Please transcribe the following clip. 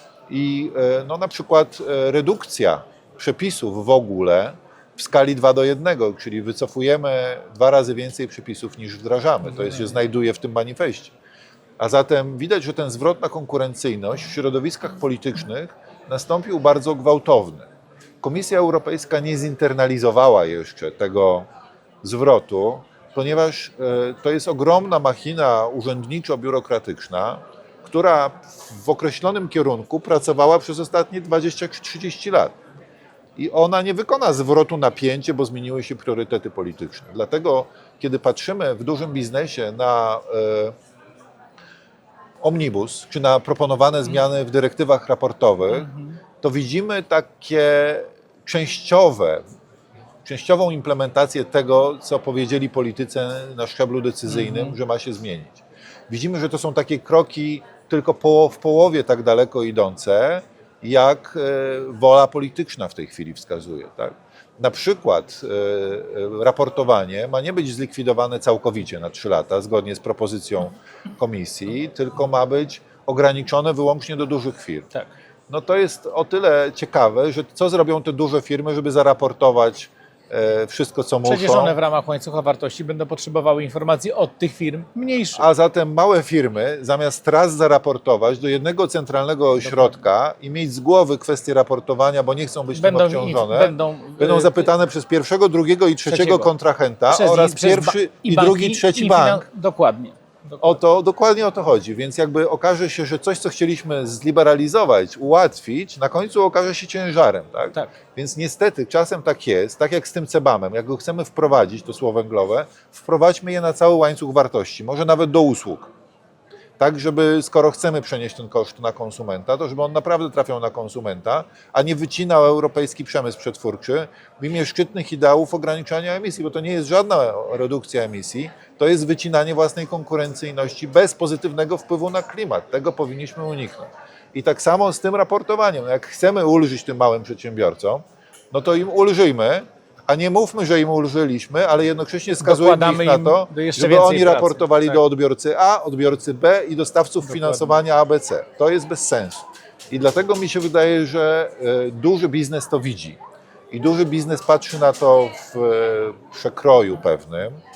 I e, no, na przykład e, redukcja przepisów w ogóle w skali 2 do 1, czyli wycofujemy dwa razy więcej przepisów niż wdrażamy. To jest, się znajduje w tym manifestie. A zatem widać, że ten zwrot na konkurencyjność w środowiskach politycznych nastąpił bardzo gwałtowny. Komisja Europejska nie zinternalizowała jeszcze tego zwrotu, ponieważ e, to jest ogromna machina urzędniczo-biurokratyczna, która w określonym kierunku pracowała przez ostatnie 20 czy 30 lat. I ona nie wykona zwrotu na pięcie, bo zmieniły się priorytety polityczne. Dlatego, kiedy patrzymy w dużym biznesie na e, omnibus, czy na proponowane zmiany w dyrektywach raportowych, to widzimy takie częściowe, częściową implementację tego, co powiedzieli politycy na szczeblu decyzyjnym, że ma się zmienić. Widzimy, że to są takie kroki tylko w połowie tak daleko idące, jak e, wola polityczna w tej chwili wskazuje. Tak? Na przykład e, e, raportowanie ma nie być zlikwidowane całkowicie na 3 lata, zgodnie z propozycją komisji, tylko ma być ograniczone wyłącznie do dużych firm. Tak. No to jest o tyle ciekawe, że co zrobią te duże firmy, żeby zaraportować wszystko, co muszą. Przecież one w ramach łańcucha wartości będą potrzebowały informacji od tych firm mniejszych. A zatem małe firmy, zamiast raz zaraportować do jednego centralnego ośrodka i mieć z głowy kwestię raportowania, bo nie chcą być tym obciążone, będą, będą y, zapytane przez pierwszego, drugiego i trzeciego, trzeciego. kontrahenta przez- oraz pierwszy i, banki, drugi, trzeci i bank. finan- Dokładnie. O to dokładnie o to chodzi. Więc jakby okaże się, że coś, co chcieliśmy zliberalizować, ułatwić, na końcu okaże się ciężarem. Tak? Tak. Więc niestety czasem tak jest, tak jak z tym cebamem. Jak go chcemy wprowadzić, to słowo węglowe, wprowadźmy je na cały łańcuch wartości, może nawet do usług. Tak, żeby skoro chcemy przenieść ten koszt na konsumenta, to żeby on naprawdę trafiał na konsumenta, a nie wycinał europejski przemysł przetwórczy w imię szczytnych ideałów ograniczania emisji, bo to nie jest żadna redukcja emisji, to jest wycinanie własnej konkurencyjności bez pozytywnego wpływu na klimat. Tego powinniśmy uniknąć. I tak samo z tym raportowaniem. Jak chcemy ulżyć tym małym przedsiębiorcom, no to im ulżyjmy, a nie mówmy, że im ulżyliśmy, ale jednocześnie skazujemy Dokładamy ich na to, żeby oni pracy. raportowali Tak. do odbiorcy A, odbiorcy B i dostawców Dokładnie. finansowania ABC. To jest bez sensu. I dlatego mi się wydaje, że e, duży biznes to widzi. I duży biznes patrzy na to w e, przekroju pewnym